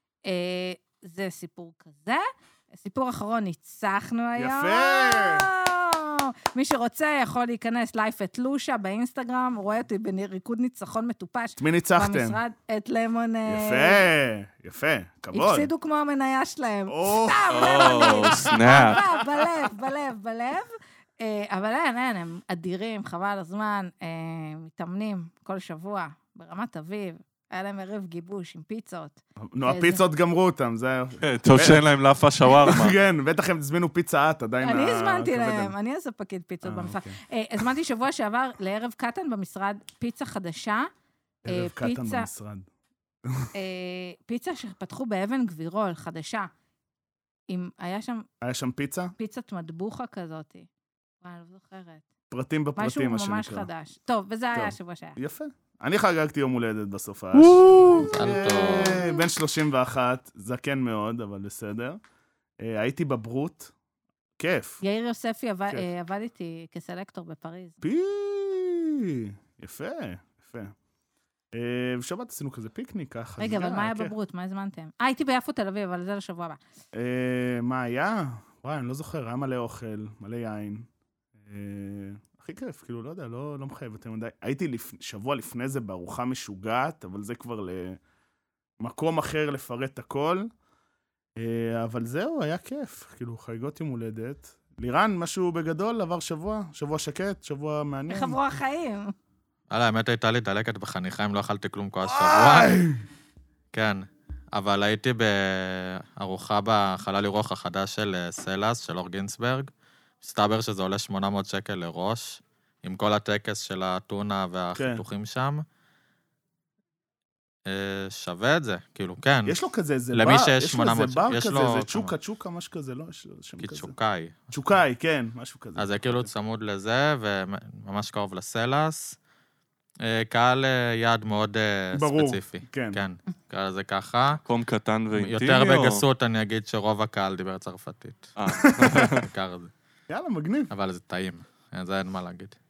אה, זה סיפור כזה. סיפור אחרון, ניצחנו היום. יפה. מי שרוצה יכול להיכנס לייף את לושה באינסטגרם, רואה אותי בריקוד ניצחון מטופש. את מי ניצחתם? במשרד את למונייד. יפה, יפה, כבוד. הפסידו כמו המניה שלהם. או, סתם, או, למונייד. סנאפ. אה, בלב, בלב, בלב. אה, אבל אין, אין, הם אדירים, חבל על הזמן. אה, מתאמנים כל שבוע ברמת אביב. היה להם ערב גיבוש עם פיצות. נו, איזה- הפיצות גמרו אותם, זה היה... כן, טוב שאין להם לאפה שווארמה. כן, בטח הם הזמינו פיצה את, עדיין... אני ה- הזמנתי הכבד להם, עליהם. אני הספקית פיצות אה, במפעל. אוקיי. אה, הזמנתי שבוע שעבר לערב קטן במשרד פיצה חדשה. אה, ערב קטן פיצה- במשרד. אה, פיצה שפתחו באבן גבירול, חדשה. עם, היה שם היה שם פיצה? פיצת מטבוחה כזאת. וואי, אני לא זוכרת. פרטים משהו בפרטים, מה ממש שנקרא. חדש. טוב, וזה טוב. היה השבוע שהיה. יפה. אני חגגתי יום הולדת בסוף האש. מזל טוב. אה, בן 31, זקן מאוד, אבל בסדר. אה, הייתי בברוט, כיף. יאיר יוספי עבד, כן. אה, עבד איתי כסלקטור בפריז. פי... יפה, יפה. אה, בשבת עשינו כזה פיקניק ככה. רגע, אבל חגיגה, מה היה כיף. בברוט? מה הזמנתם? אה, הייתי ביפו תל אביב, אבל זה לשבוע הבא. אה, מה היה? וואי, אני לא זוכר, היה מלא אוכל, מלא יין. אה, הכי כיף, כאילו, לא יודע, לא, לא מחייב יותר מדי. הייתי לפ... שבוע לפני זה בארוחה משוגעת, אבל זה כבר למקום אחר לפרט הכל. אה, אבל זהו, היה כיף, כאילו, חגיגות יום הולדת. לירן, משהו בגדול, עבר שבוע, שבוע שקט, שבוע מעניין. איך עברו החיים? וואלה, האמת הייתה לי דלקת בחניכיים, לא אכלתי כלום כל השבוע. כן. אבל הייתי בארוחה בחלל אירוח החדש של אה, סלאס, של אור גינסברג. מסתבר שזה עולה 800 שקל לראש, עם כל הטקס של הטונה והחיתוכים כן. שם. אה, שווה את זה, כאילו, כן. יש לו כזה איזה בר, למי שיש יש לו איזה 800, בר יש כזה, לו איזה כמה. צ'וקה צ'וקה, משהו כזה, לא? יש לו שם כזה. קיצ'וקאי. צ'וקאי, כן, משהו כזה. אז זה כאילו צמוד לזה, וממש קרוב לסלאס. אה, קהל אה, יעד מאוד אה, ברור, ספציפי. כן. כן, נקרא לזה ככה. מקום קטן ואינטימי. יותר או- בגסות אני אגיד שרוב הקהל דיבר צרפתית. אה. בעיקר זה. יאללה, מגניב. אבל זה טעים, אה, זה אין מה להגיד.